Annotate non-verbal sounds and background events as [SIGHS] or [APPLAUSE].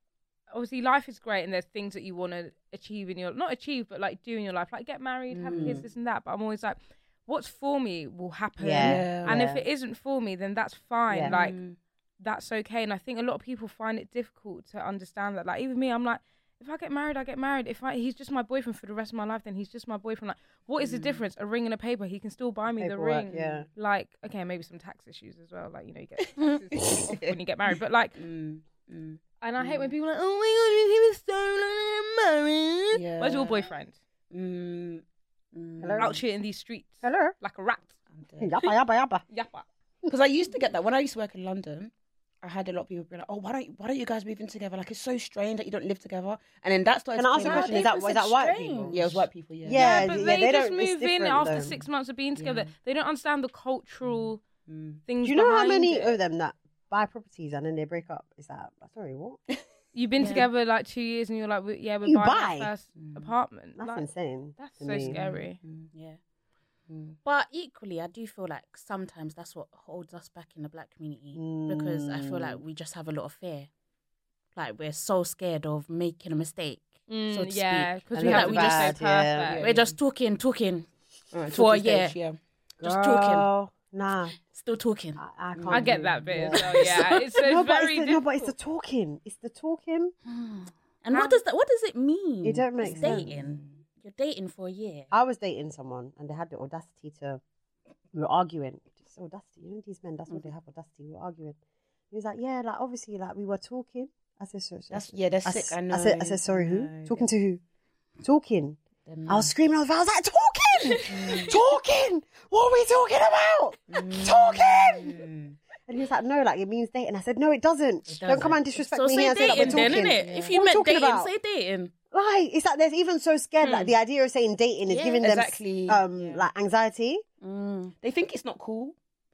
obviously, life is great, and there's things that you want to achieve in your not achieve, but like do in your life, like get married, have Mm. kids, this and that. But I'm always like, what's for me will happen. Yeah. And if Yeah. it isn't for me, then that's fine. Yeah. Like, that's okay. And I think a lot of people find it difficult to understand that. Like, even me, I'm like. If I get married, I get married. If I, he's just my boyfriend for the rest of my life, then he's just my boyfriend. Like, what is the difference? A ring and a paper. He can still buy me the Mm. Paperwork, ring. yeah. Like, okay, maybe some tax issues as well. Like, you [LAUGHS] know, you get taxes off when you get married. But like, Mm, mm. and I hate when people are like, oh my god, he was so lonely and married. Yeah. Where's your boyfriend? Mm, mm. Hello? Out here in these streets. hello, Like a rat. [LAUGHS] yabba yabba yabba. Yappa. Because I used to get that when I used to work in London. I had a lot of people being like, "Oh, why don't you, why don't you guys move in together? Like it's so strange that you don't live together." And then that started. Can I ask to a play question? Is with- that is that white people? Yeah, it was white people. Yeah. Yeah, but yeah, they, they just don't- it's move in different, after though. Mm. six months of being together. They don't understand the cultural Do Mm. things. you know how behind many it. of them that buy properties and then they break up? Is that [LAUGHS] sorry what? You've been together like two years and you're like, we- yeah, we're You buying buy. our first apartment. That's Like, insane. That's to so me. scary. Mm, Yeah. Mm. But equally, I do feel like sometimes that's what holds us back in the black community because I Mm. feel like we just have a lot of fear. Like we're so scared of making a mistake, Mm, so to yeah, speak. because And we look have to be so bad, perfect. yeah. We're just talking, talking, All right, For a talking stage, yeah. just talking, Girl, Nah, still [SIGHS] talking. I, I can't. I get do that bit it. as well. [LAUGHS] Yeah, it's, it's no, but very it's the, no, difficult. but it's the talking. It's the talking. And what does that? What does it mean? It don't make It's sense. dating. You're dating for a year. I was dating someone and they had the audacity to. We were arguing. It's audacity. You know these men. That's what they have audacity. We were arguing. He was like, "Yeah, like obviously, like we were talking." I said, "Sorry." sorry, That's sorry." yeah. That's I, sick. s- I know. I said, "I said sorry. Who? know. Talking to who? Talking." Them Mm. I was screaming. I was, I was like, "Talking, talking. What are we talking about? Talking." Mm. And he was like, "No, like it means dating." I said, "No, it doesn't. Don't come doesn't. and disrespect so me say here and say that we're dating, talking." then, innit? If What are you we meant talking dating, about? say dating. Like, it's like they're even so scared. Hmm. Like the idea of saying dating is Yeah, giving them exactly. um Yeah. like anxiety. They think it's not cool.